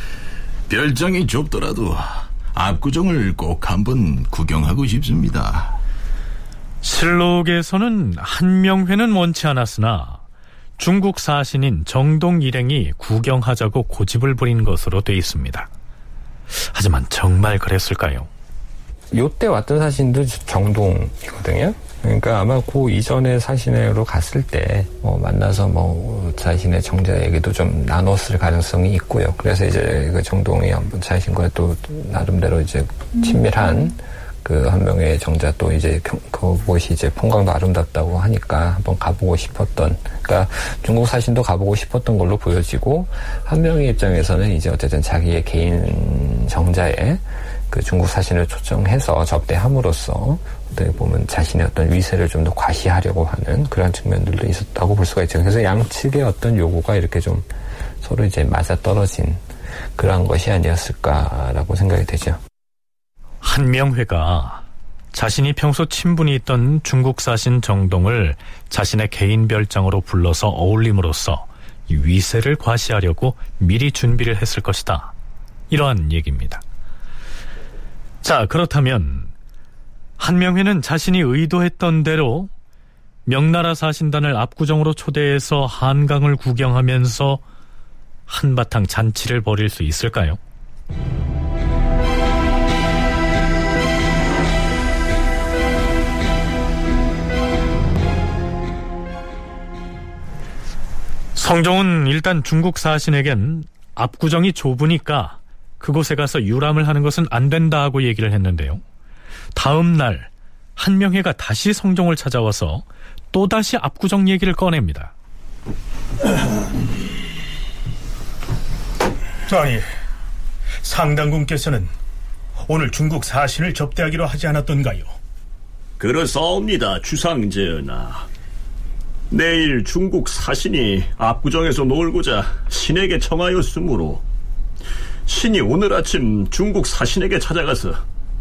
별장이 좁더라도 압구정을 꼭 한번 구경하고 싶습니다. 실록에서는 한명회는 원치 않았으나 중국 사신인 정동 일행이 구경하자고 고집을 부린 것으로 돼 있습니다. 하지만 정말 그랬을까요? 요때 왔던 사신도 정동이거든요. 그러니까 아마 그 이전에 사신으로 갔을 때 뭐 만나서 뭐 자신의 정자 얘기도 좀 나눴을 가능성이 있고요. 그래서 이제 그 정동이 한번 자신과 또 나름대로 이제 친밀한 그한 명의 정자 또 이제 그곳이 이제 풍광도 아름답다고 하니까 한번 가보고 싶었던 그러니까 중국 사신도 가보고 싶었던 걸로 보여지고 한 명의 입장에서는 이제 어쨌든 자기의 개인 정자에 그 중국 사신을 초청해서 접대함으로써 어떻게 보면 자신의 어떤 위세를 좀 더 과시하려고 하는 그런 측면들도 있었다고 볼 수가 있죠. 그래서 양측의 어떤 요구가 이렇게 좀 서로 이제 맞아 떨어진 그러한 것이 아니었을까라고 생각이 되죠. 한명회가 자신이 평소 친분이 있던 중국 사신 정동을 자신의 개인 별장으로 불러서 어울림으로써 위세를 과시하려고 미리 준비를 했을 것이다. 이러한 얘기입니다. 자, 그렇다면 한명회는 자신이 의도했던 대로 명나라 사신단을 압구정으로 초대해서 한강을 구경하면서 한바탕 잔치를 벌일 수 있을까요? 성종은 일단 중국 사신에겐 압구정이 좁으니까 그곳에 가서 유람을 하는 것은 안 된다고 얘기를 했는데요. 다음 날 한명회가 다시 성종을 찾아와서 또다시 압구정 얘기를 꺼냅니다. 아니, 상당군께서는 오늘 중국 사신을 접대하기로 하지 않았던가요? 그렇사옵니다, 주상전하. 내일 중국 사신이 압구정에서 놀고자 신에게 청하였으므로 신이 오늘 아침 중국 사신에게 찾아가서